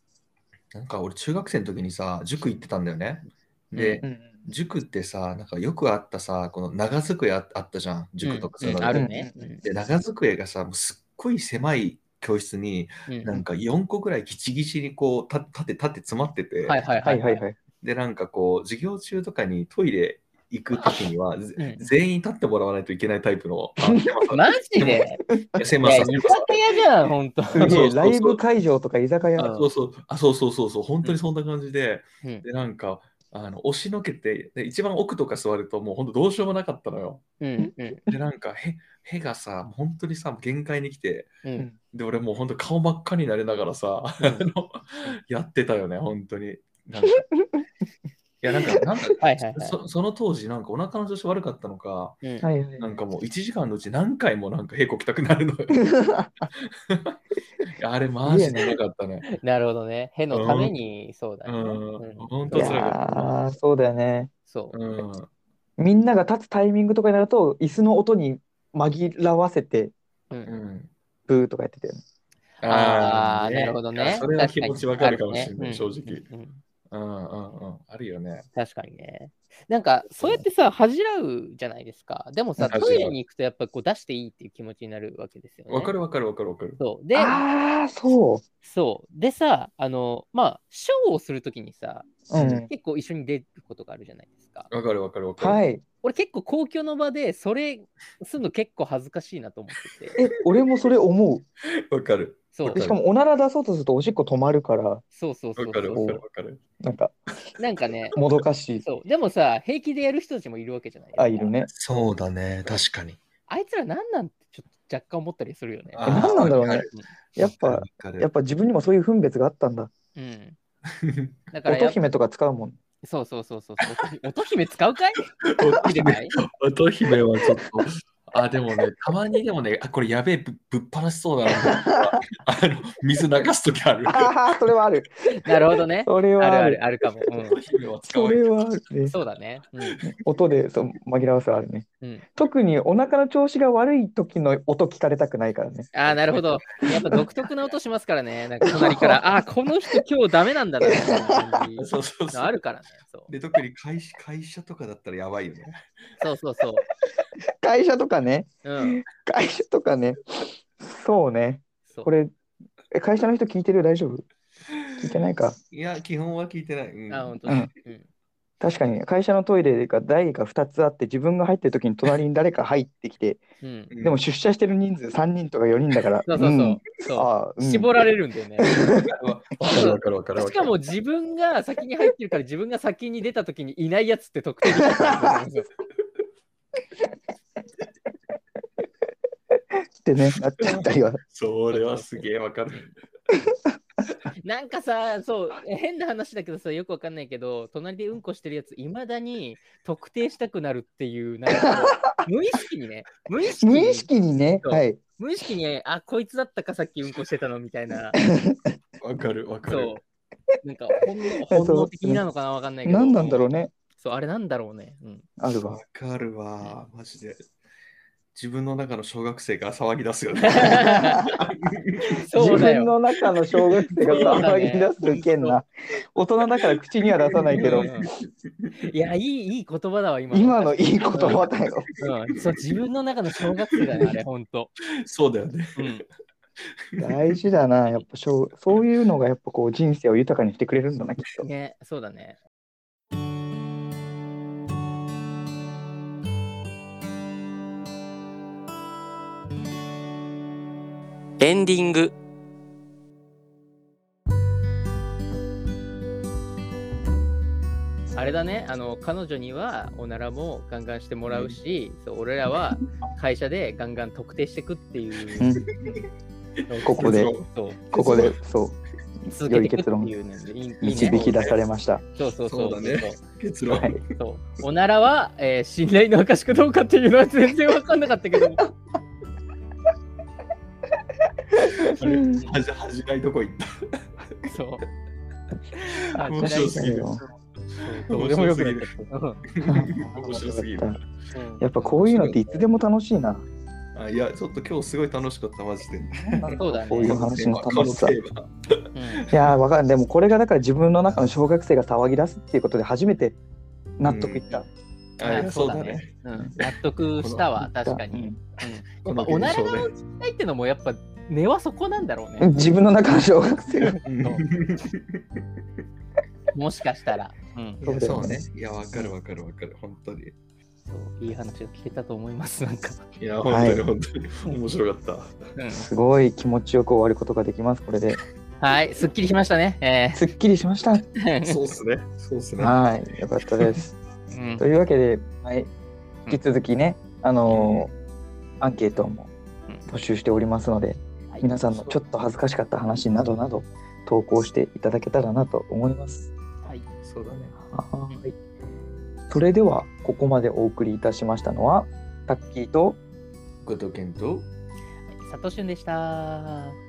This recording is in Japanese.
なんか俺中学生の時にさ、塾行ってたんだよね。で、塾ってさ、なんかよくあったさ、この長机ああったじゃん、塾とかうんそういううんのあでるね。うんで、長机がさ、もうすっごい狭い教室に、うんなんか4個ぐらいギチギチにこう、た立て、立て詰まってて、はいはいははいいはいはい。で、なんかこう、授業中とかにトイレ行くときには、ぜ全員立ってもらわないといけないタイプの。あマジで 狭い間や、さ居ん酒狭間さん屋じゃん、ほんと。すそげうそうえ、そうライブ会場とか居酒屋。あそうそうあそうそうそうそう、本当にそんな感じで、うんで、なんか、あの押しのけてで、一番奥とか座ると、もう本当どうしようもなかったのよ。うんうんで、なんか、へ、へがさ、本当にさ、限界に来て、うん。で、俺もう本当顔真っ赤になれながらさ、あのやってたよね、本当に。な んかいや、なんか、なんか、はいはいはいそその当時、なんかお腹の調子悪かったのか、うんはいはい なんかもう1時間のうち何回もなんかへこきたくなるの よ。いやあれ、マジでなかったね。なるほどね。へのために、そうだね。うんうん本い当や辛かったな。ーそうだよね。そう。うんみんなが立つタイミングとかになると、椅子の音に紛らわせて、うんうんブーとかやってたよね。ああ、ーなるほどいねや。それは気持ちわかるかもしれない、正確かに直。うんうんうんうんうんうん。あるよね。確かにね。なんか、そうやってさ、恥じらうじゃないですか。でもさ、うんトイレに行くと、やっぱこう出していいっていう気持ちになるわけですよね。わかるわかるわかるわかる。そう。で、ああ、そう。そう。でさ、あの、まあ、ショーをするときにさ、うん。結構一緒に出ることがあるじゃないですか。わかるわかるわかる。はい。俺結構公共の場で、それするの結構恥ずかしいなと思ってて。え、俺もそれ思う。わかる。そうでしかも、おなら出そうとするとおしっこ止まるから、そうそうそわうかるそわかるわかる。なんか、 う。なんかね、もどかしい。そう。でもさ、平気でやる人たちもいるわけじゃないですかあ、いる。ね。そうだね、確かに。あいつら何なんてちょっと若干思ったりするよね。ー何なんだろうねやっわぱ、かるやっぱ自分にもそういう分別があったんだ。うん。だから乙や、姫とか使うもん。そうそうそうそうそう。乙姫使うかい乙見て姫ない乙姫はちょっと。あ、でもね、たまにでもね、あ、これやべえ、ぶぶっ放しそうだ な。あの、水流すときある。 ああ、それはある。なるほどね。それあはるあある。るあるかも。乙姫は使そわないれはあるうん。ね。そうだね。うん。音でそう紛らわせはあるね。うん、特にお腹の調子が悪い時の音聞かれたくないからね。ああ、なるほど。やっぱ独特な音しますからね。なんか隣から、 ああー、この人今日ダメなんだなっていう感じそうそうそう。のあるからね。そうで、特に会社会社とかだったらやばいよね。そうそうそう。会社とかね。うん。会社とかね。そうね。そうこれ、え会社の人聞いてる大丈夫聞いてないか。いや、基本は聞いてない。うんあ本当に。うん。確かに会社のトイレが台が2つあって自分が入ってる時に隣に誰か入ってきてうん。うんでも出社してる人数3人とか4人だからそうそうそう。んそああうう。ん絞られるんだよ ね。わかるわかるわかるわかる。しかも自分が先に入ってるから自分が先に出た時にいないやつって特定できない んですよってねなっちゃった りはそれはすげえわかる。なんかさそう変な話だけどさよくわかんないけど隣でうんこしてるやついまだに特定したくなるっていうなんかこ う無意識にね無意識に無意識にねそうはい無意識にあこいつだったかさっきうんこしてたのみたい なわかるわかそうる。なんか 本能本能的なのかなわかんないけど何なんだろうねそうあれなんだろうね、 うん、あるわわかるわ。マジで。自分の中の小学生が騒ぎ出すよね。 そうだ自分よの中の小学生が騒ぎ出すけんな、大人だから口には出さないけどうんうんいやいいいい言葉だわ今今のいい言葉だようん、そう自分の中の小学生だね、あれ、ほんと。そうだよね。うん、大事だなやっぱ小そういうのがやっぱこう人生を豊かにしてくれるんだなきっとね、そうだね。エンディング。あれだね、あの彼女にはおならもガンガンしてもらうし、そう俺らは会社でガンガン特定していくっていうのをここでそうここでそう続けていくっていうのでいいいいね導き出されました。そうそうそうそうだね結論。はい、そうおならは、えー信頼の証かどうかっていうのは全然分かんなかったけどもあれ恥恥じないとこ行った。そうあ面白すぎる。どうでもよくなっちゃったうん面白すぎる。うんやっぱこういうのっていつでも楽しいな。あいや、ちょっと今日すごい楽しかった、マジで。そうだねこういう話の楽しさ。こいのテーマうんやー、わかんない。でもこれがだから自分の中の小学生が騒ぎ出すっていうことで初めて納得いった。あいやあそうだね。うん納得したわ確かに、うこん、やのっぱおなら現象がね聞きたいってのもやっぱ根はそこなんだろううんね自分の中の小学生が。うんもしかしたら。うん。そうだよねいや、わかるわかるわかる。本当に。そう、いい話が聞けたと思います。なんか。いや、本は当いに本当に。 面白かった。うんすごい気持ちよく終わることができます、これで。はい、すっきりしましたね。えすっきりしました。ーそうっすね。そうっすね。はい、よかったです。うんというわけで、はい、引き続きね、あのーアンケートも募集しておりますので、はい皆さんのちょっと恥ずかしかった話などなど投稿していただけたらなと思います。はい、そうだね。はい、それではここまでお送りいたしましたのはタッキーとごとけんと、佐藤俊でした。